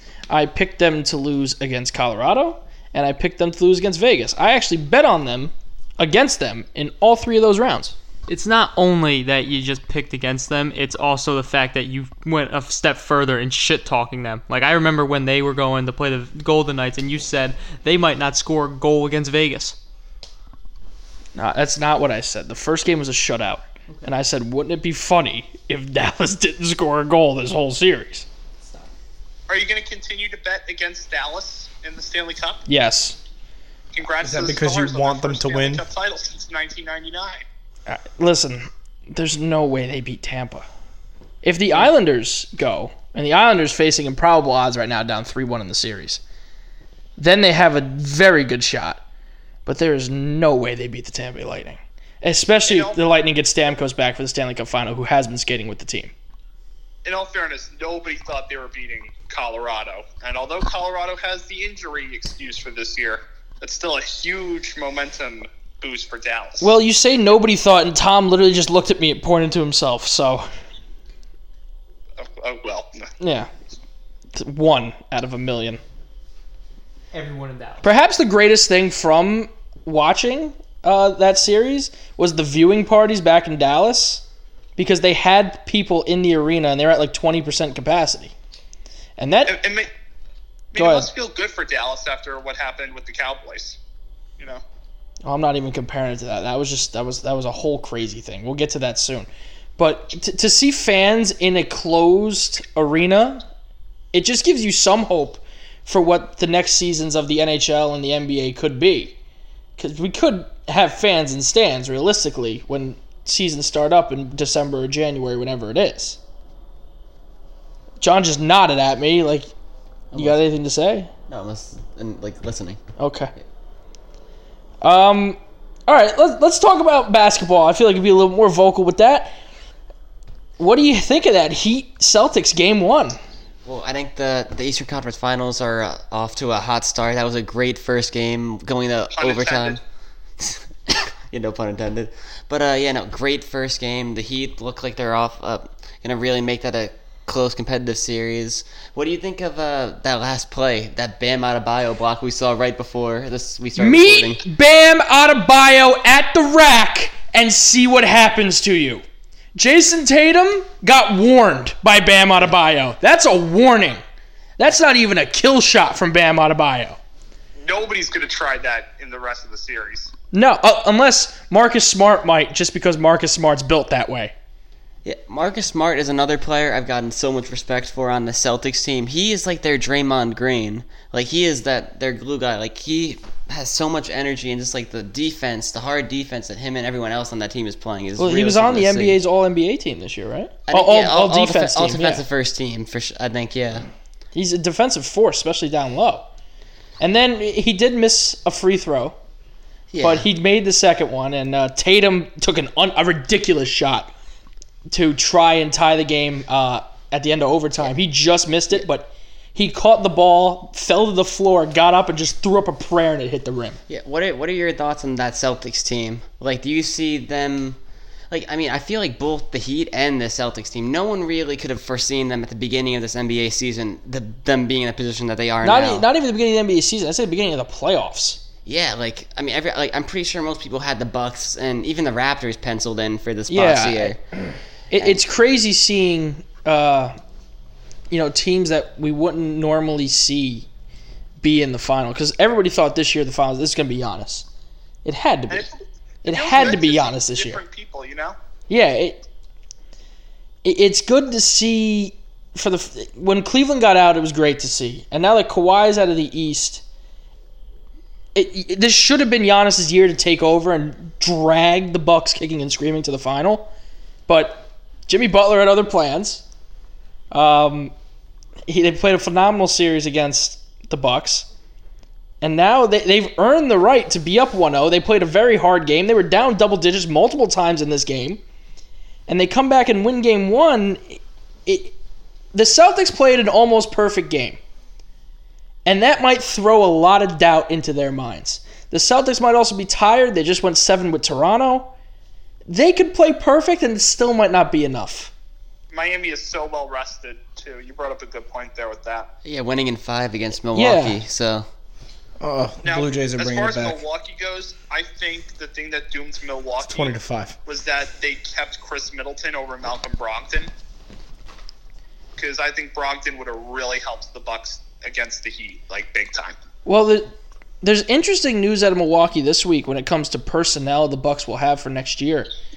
I picked them to lose against Colorado, and I picked them to lose against Vegas. I actually bet on them against them in all three of those rounds. It's not only that you just picked against them; it's also the fact that you went a step further in shit talking them. Like I remember when they were going to play the Golden Knights, and you said they might not score a goal against Vegas. No, that's not what I said. The first game was a shutout, and I said, wouldn't it be funny if Dallas didn't score a goal this whole series? Are you going to continue to bet against Dallas in the Stanley Cup? Yes. Congrats Is that to the because you Stars on want their them first to Stanley win? Cup title since 1999. Uh, listen, there's no way they beat Tampa. If the Islanders go, and the Islanders facing improbable odds right now, down 3 1 in the series, then they have a very good shot. But there is no way they beat the Tampa Bay Lightning. Especially You know- if the Lightning gets Stamkos back for the Stanley Cup final, who has been skating with the team. in all fairness, nobody thought they were beating Colorado. And although Colorado has the injury excuse for this year, that's still a huge momentum boost for Dallas. Well, you say nobody thought, and Tom literally just looked at me and pointed to himself. So, oh, oh, well, yeah. It's One out of a million. Everyone in Dallas. Perhaps the greatest thing from watching uh, that series was the viewing parties back in Dallas because they had people in the arena and they were at like 20% capacity. And that, it, it, may, I mean, it Go ahead. must feel good for Dallas after what happened with the Cowboys. You know, oh, I'm not even comparing it to that. That was just, that was, that was a whole crazy thing. We'll get to that soon. But t- to see fans in a closed arena, it just gives you some hope for what the next seasons of the NHL and the NBA could be. because we could have fans in stands realistically when seasons start up in December or January, whenever it is. John just nodded at me like, "You got anything to say?" No, unless and like listening. Okay. Um, all right, let's let's talk about basketball. I feel like you'd be a little more vocal with that. What do you think of that Heat Celtics game one? Well, I think the the Eastern Conference Finals are uh, off to a hot start. That was a great first game, going to Pun overtime. intended. yeah, no pun intended. But uh, yeah, no, great first game. The Heat look like they're off up, gonna really make that a close competitive series. What do you think of uh, that last play, that Bam Adebayo block we saw right before this we started recording? Meet Bam Adebayo at the rack and see what happens to you. Jason Tatum got warned by Bam Adebayo. That's a warning. That's not even a kill shot from Bam Adebayo. nobody's going to try that in the rest of the series. No, uh, unless Marcus Smart might, just because Marcus Smart's built that way. Yeah, Marcus Smart is another player I've gotten so much respect for on the Celtics team. He is like their Draymond Green. Like he is that their glue guy. Like he has so much energy and just like the defense, the hard defense that him and everyone else on that team is playing is. Well, he really was on the something to see. NBA's All NBA team this year, right? I All, think, all, yeah, all all defense defe- all team. yeah. defensive first team for sure. I think yeah. He's a defensive force, especially down low. And then he did miss a free throw. yeah. But he made the second one, and uh, Tatum took an un- a ridiculous shot to try and tie the game uh, at the end of overtime. He just missed it, but he caught the ball, fell to the floor, got up, and just threw up a prayer, and it hit the rim. Yeah, what are what are your thoughts on that Celtics team? Like, do you see them? Like, I mean, I feel like both the Heat and the Celtics team, no one really could have foreseen them at the beginning of this NBA season, the, them being in the position that they are Not, now. e- not even the beginning of the NBA season. I said the beginning of the playoffs. yeah, like, I mean, every like, I'm pretty sure most people had the Bucks and even the Raptors penciled in for this Yeah. past year. It, it's crazy seeing, uh, you know, teams that we wouldn't normally see be in the final because everybody thought this year the finals this is going to be Giannis. It had to be. And it, It feels had good to be see Giannis this year. Different people, you know. Yeah, it, it it's good to see for the f- when Cleveland got out, it was great to see, and now that Kawhi's out of the East, it, it- this should have been Giannis's year to take over and drag the Bucks kicking and screaming to the final, but Jimmy Butler had other plans. Um, he they played a phenomenal series against the Bucks. And now they, they've earned the right to be up 1 0. They played a very hard game. They were down double digits multiple times in this game. And they come back and win game one. It, the Celtics played an almost perfect game. And that might throw a lot of doubt into their minds. The Celtics might also be tired. They just went seven with Toronto. They could play perfect and it still might not be enough. Miami is so well rested too. You brought up a good point there with that. Yeah, winning in five against Milwaukee. So Oh, the Now, Blue Jays are as bringing far it as back. Milwaukee goes, I think the thing that doomed Milwaukee Twenty to five. was that they kept Chris Middleton over Malcolm Brogdon because I think Brogdon would have really helped the Bucks against the Heat like big time. Well, the, there's interesting news out of Milwaukee this week when it comes to personnel the Bucks will have for next year.